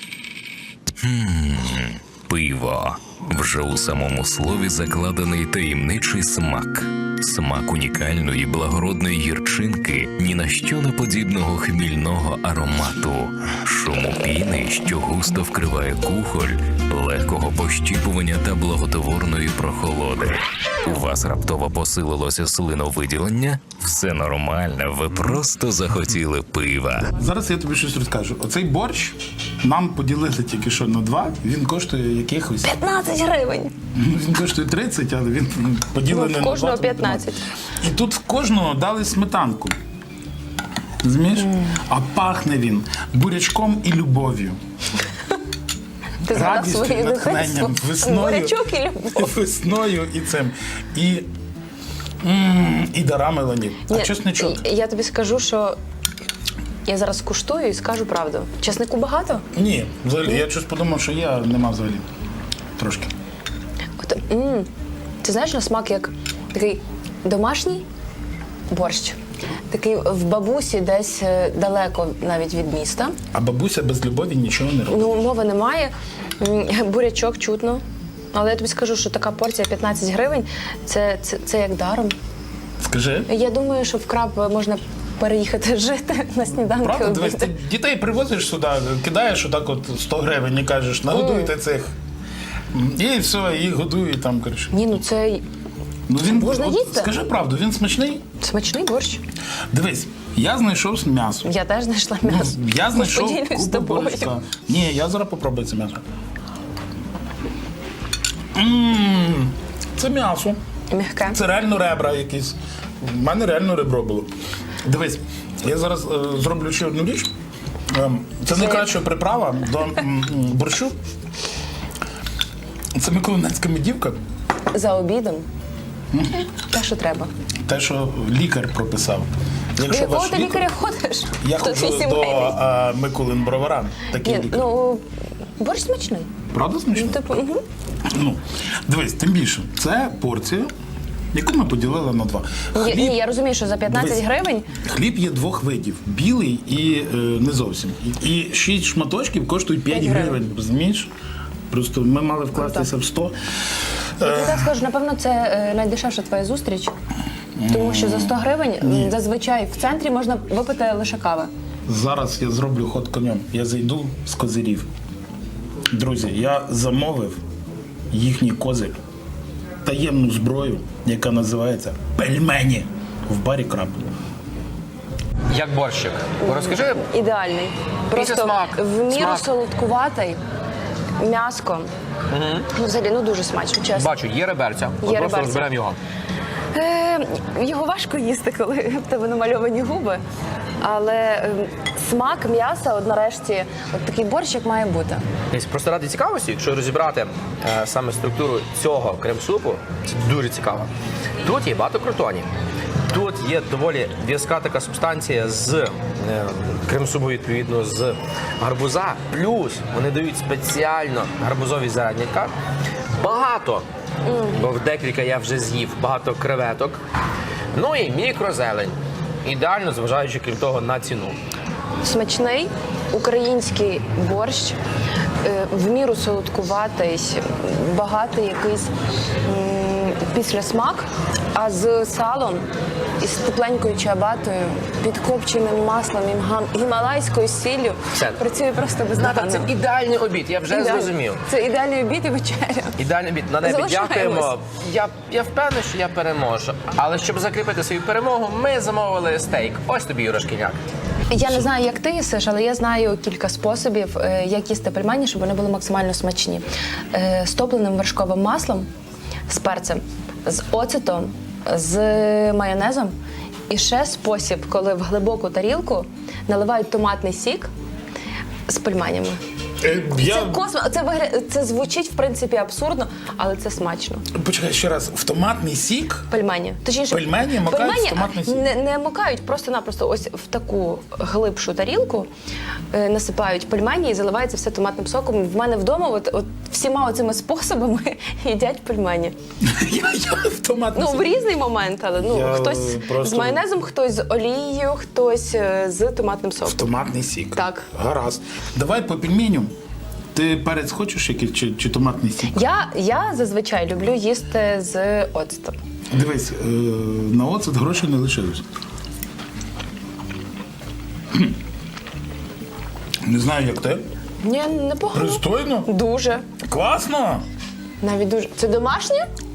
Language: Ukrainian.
Пиво. Вже у самому слові закладений таємничий смак. Смак унікальної благородної гірчинки, ні на що не подібного хмільного аромату, шуму піни, що густо вкриває кухоль, легкого пощіпування та благотворної прохолоди. У вас раптово посилилося слиновиділення? Все нормально, ви просто захотіли пива. Зараз я тобі щось розкажу. Оцей борщ нам поділили тільки що на два. Він коштує якихось. 15 гривень. Ну, він коштує 30, але він ну, поділений Ну, в на кожного 20, 15. І тут в кожного дали сметанку. Розумієш? А пахне він бурячком і любов'ю. Ти згадав Радістю, своє дитинство. натхненням, весною. Бурячок і любов. Весною і цим. І, м, і дарами ланів. А Ні? Я тобі скажу, що я зараз куштую і скажу правду. Чеснику багато? Ні, взагалі, я щось подумав, що є, а нема взагалі. Трошки. От, м, ти знаєш на смак як такий домашній борщ. Такий в бабусі десь е, далеко навіть від міста. А бабуся без любові нічого не робить. Ну, мови немає. Бурячок чутно. Але я тобі скажу, що така порція 15 гривень це, це, це як даром. Скажи. Я думаю, що в краб можна переїхати жити на сніданки. Правда, дивись, ти дітей привозиш сюди, кидаєш отак от 100 гривень і кажеш, нагодуйте цих. І все, їх годують там, коротше. Ні, ну це Ну він Можна от їсти? Скажи правду, він смачний. смачний борщ. Дивись, я знайшов м'ясо. Я теж знайшла м'ясо. Ну, Я знайшов Поділюсь з купу тобою. борща. Ні, я зараз попробую це м'ясо. М, Це м'ясо. Мягке. Це реально ребра якісь. У мене реально ребро було. Дивись, я зараз е, зроблю ще одну річ. Ем, це найкраща приправа до м, борщу. Це Миколинецька медівка. За обідом. Те, що треба. Те, що лікар прописав. До Якщо якого ваш ти лікар- лікаря ходиш? Я Хто ходжу до сімейний? е, Миколин Бровара. Такий Ні, лікар. ну борщ смачний. Правда смішно? Ну, типу, угу. Ну, дивись, тим більше, це порція, яку ми поділили на два. Ні, ні, я розумію, що за 15 Дивись, гривень Хліб є двох видів: білий і е, не зовсім. І, і шість шматочків коштують 5 П'ять гривень. гривень. Розумієш? Просто ми мали вкластися в 100. Я тобі так скажу, напевно, це е, найдешевша твоя зустріч. Тому що за 100 гривень м, зазвичай в центрі можна випити лише кави. Зараз я зроблю ход конем. Я зайду з козирів. Друзі, я замовив їхній козир, таємну зброю, яка називається пельмені в барі краб. Як борщик. Розкажи, Ідеальний. Просто смак. в міру Смак. солодкуватий, м'яско. Ну, взагалі, ну дуже смачно, чесно. бачу, є реберця. Є Просто реберця. розберемо його. Е, його важко їсти, коли в тебе намальовані губи. Але е, смак м'яса, от нарешті, от такий борщ, як має бути. Просто ради цікавості, якщо розібрати е, саме структуру цього крем-супу, це дуже цікаво. Тут є багато крутонів. Тут є доволі в'язка така субстанція з е, крем-супу, відповідно, з гарбуза. Плюс вони дають спеціально гарбузові зернятка. Багато, бо в декілька я вже з'їв, багато креветок. Ну і мікрозелень. Ідеально, зважаючи крім того на ціну. Смачний український борщ, е, в міру солодкуватий, багатий якийсь м, післясмак, а з салом і з тепленькою чабатою, підкопченим маслом і гімалайською сіллю. Працює просто без це ідеальний обід, я вже зрозумів. Це ідеальний обід і вечеря. Ідеальний обід. На небі дякуємо. Я, я впевнений, що я переможу. Але щоб закріпити свою перемогу, ми замовили стейк. Ось тобі Юра Шкільняк. Я не знаю, як ти їсиш, але я знаю кілька способів, е, як їсти пельмені, щоб вони були максимально смачні. Е, З топленим вершковим маслом, з перцем, з оцетом, з майонезом. І ще спосіб, коли в глибоку тарілку наливають томатний сік з пельменями. Е, Я... Це космо, це вигля... це звучить в принципі абсурдно, але це смачно. Почекай ще раз, в томатний сік. Пельмені. Точніше, Пельмені макають в томатний сік? Не, не макають, просто-напросто ось в таку глибшу тарілку е, насипають пельмені і заливається все томатним соком. В мене вдома от, от всіма оцими способами їдять пельмені. Я, я в Ну, в різний момент, але ну Я, хтось просто- з майонезом, хтось з олією, хтось е, з томатним В томатний сік. Так. Гаразд. Давай по пельменю. Ти перець хочеш якийсь чи, чи томатний сік? Я, я зазвичай люблю їсти з оцтом. Дивись, е, на оцет грошей не лишилось. Не знаю, як ти. Ні, непогано. Пристойно? Дуже. Класно! Навіть дуже. Це домашнє?